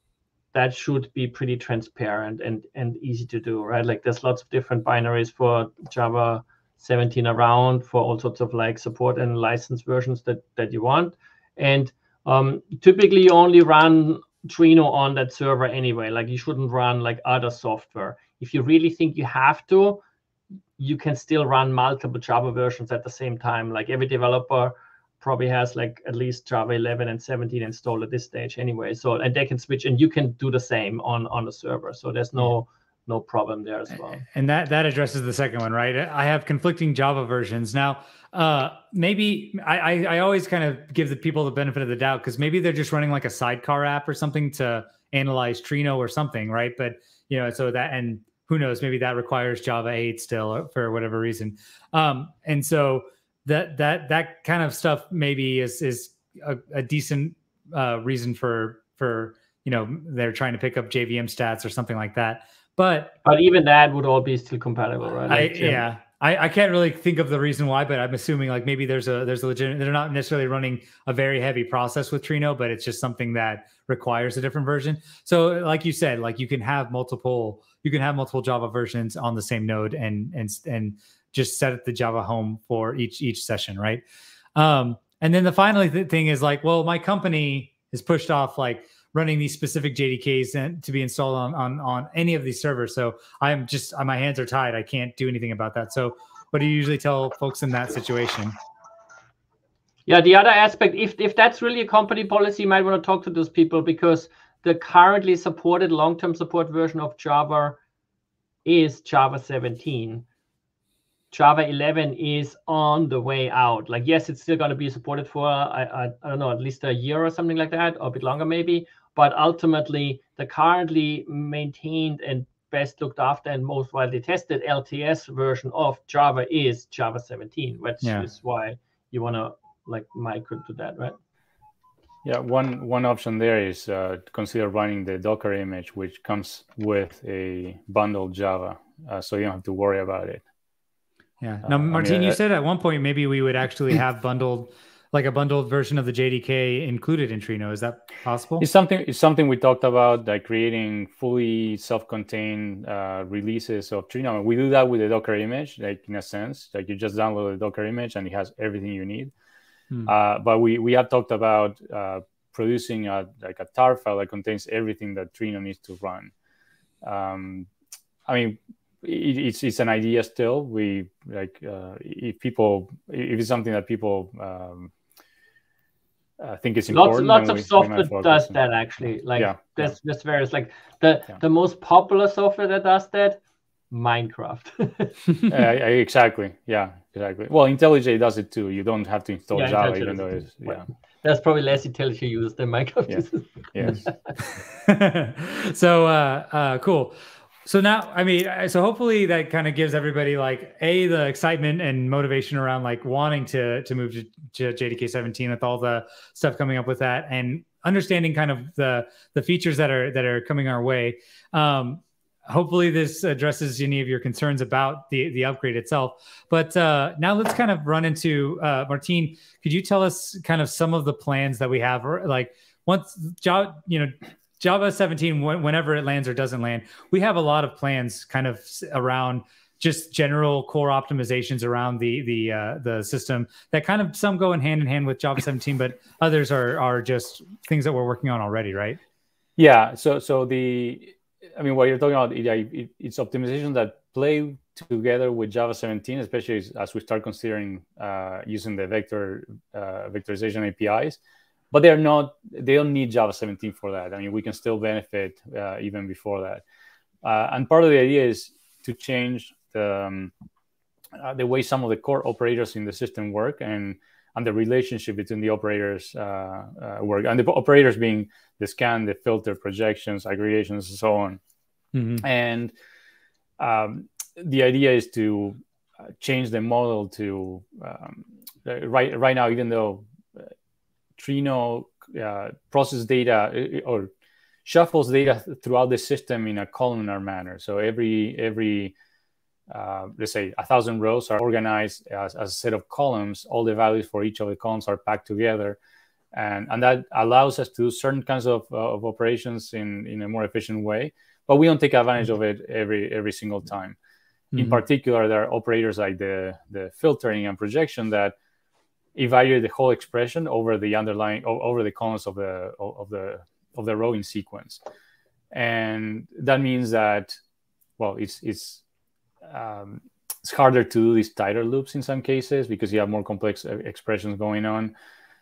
that should be pretty transparent and and easy to do, right? Like there's lots of different binaries for Java 17 around for all sorts of like support and license versions that that you want. And um, typically you only run Trino on that server anyway. Like you shouldn't run like other software. If you really think you have to, you can still run multiple Java versions at the same time. Like every developer probably has like at least Java 11 and 17 installed at this stage anyway. So and they can switch, and you can do the same on on the server. So there's no no problem there as well. And that that addresses the second one, right? I have conflicting Java versions now. Uh, maybe I, I I always kind of give the people the benefit of the doubt because maybe they're just running like a sidecar app or something to analyze Trino or something, right? But you know, so that and who knows, maybe that requires Java 8 still for whatever reason. Um, and so that that that kind of stuff maybe is is a, a decent uh, reason for for you know they're trying to pick up JVM stats or something like that. But but even that would all be still compatible, right? Like, I, yeah, I, I can't really think of the reason why, but I'm assuming like maybe there's a there's a legitimate. They're not necessarily running a very heavy process with Trino, but it's just something that requires a different version. So like you said, like you can have multiple you can have multiple Java versions on the same node and and and just set up the Java home for each each session, right? Um, and then the final th- thing is like, well, my company is pushed off like running these specific JDKs and to be installed on on on any of these servers. So I'm just my hands are tied. I can't do anything about that. So what do you usually tell folks in that situation? Yeah, the other aspect, if if that's really a company policy, you might want to talk to those people because the currently supported long-term support version of Java is Java 17. Java 11 is on the way out. Like, yes, it's still going to be supported for, I, I, I, don't know, at least a year or something like that, or a bit longer maybe. But ultimately, the currently maintained and best looked after and most widely tested LTS version of Java is Java 17, which yeah. is why you want to like migrate to that, right? Yeah, one one option there is uh, consider running the Docker image, which comes with a bundled Java, uh, so you don't have to worry about it. Yeah. Now, Martin, I mean, you said at one point maybe we would actually have bundled, like a bundled version of the JDK included in Trino. Is that possible? It's something. It's something we talked about, like creating fully self-contained uh, releases of Trino. We do that with the Docker image, like in a sense, like you just download the Docker image and it has everything you need. Hmm. Uh, but we we have talked about uh, producing a like a tar file that contains everything that Trino needs to run. Um, I mean, it, it's it's an idea still. We like uh, if people if it's something that people um, I think it's important. Lots, lots of software does that actually. Like yeah, there's yeah. there's various like the yeah. the most popular software that does that, Minecraft. uh, exactly. Yeah, exactly. Well, IntelliJ does it too. You don't have to install Java, even though it's yeah. There's probably less IntelliJ users than Minecraft. Yes. yes. so uh, uh, cool. So now, I mean, so hopefully that kind of gives everybody like a the excitement and motivation around like wanting to to move to, to JDK 17 with all the stuff coming up with that and understanding kind of the the features that are that are coming our way. Um, hopefully this addresses any of your concerns about the the upgrade itself. But uh, now let's kind of run into uh, Martin. Could you tell us kind of some of the plans that we have, or like once Java, you know, Java 17, whenever it lands or doesn't land, we have a lot of plans kind of around just general core optimizations around the the uh, the system that kind of some go in hand in hand with Java 17, but others are are just things that we're working on already, right? Yeah. So so the I mean, what you're talking about, it, it's optimization that play together with Java 17, especially as we start considering uh, using the vector uh, vectorization APIs but they're not they don't need java 17 for that. I mean we can still benefit uh, even before that. Uh, and part of the idea is to change the, um, uh, the way some of the core operators in the system work and and the relationship between the operators uh, uh, work and the operators being the scan the filter projections aggregations and so on. Mm-hmm. and um, the idea is to uh, change the model to um, right right now even though Trino uh, process data uh, or shuffles data throughout the system in a columnar manner. So every every uh, let's say a thousand rows are organized as, as, a set of columns. All the values for each of the columns are packed together, and and that allows us to do certain kinds of, uh, of operations in in a more efficient way. But we don't take advantage of it every every single time. Mm-hmm. In particular, there are operators like the the filtering and projection that evaluate the whole expression over the underlying over the columns of the of the of the row in sequence, and that means that well, it's it's um, it's harder to do these tighter loops in some cases because you have more complex uh, expressions going on.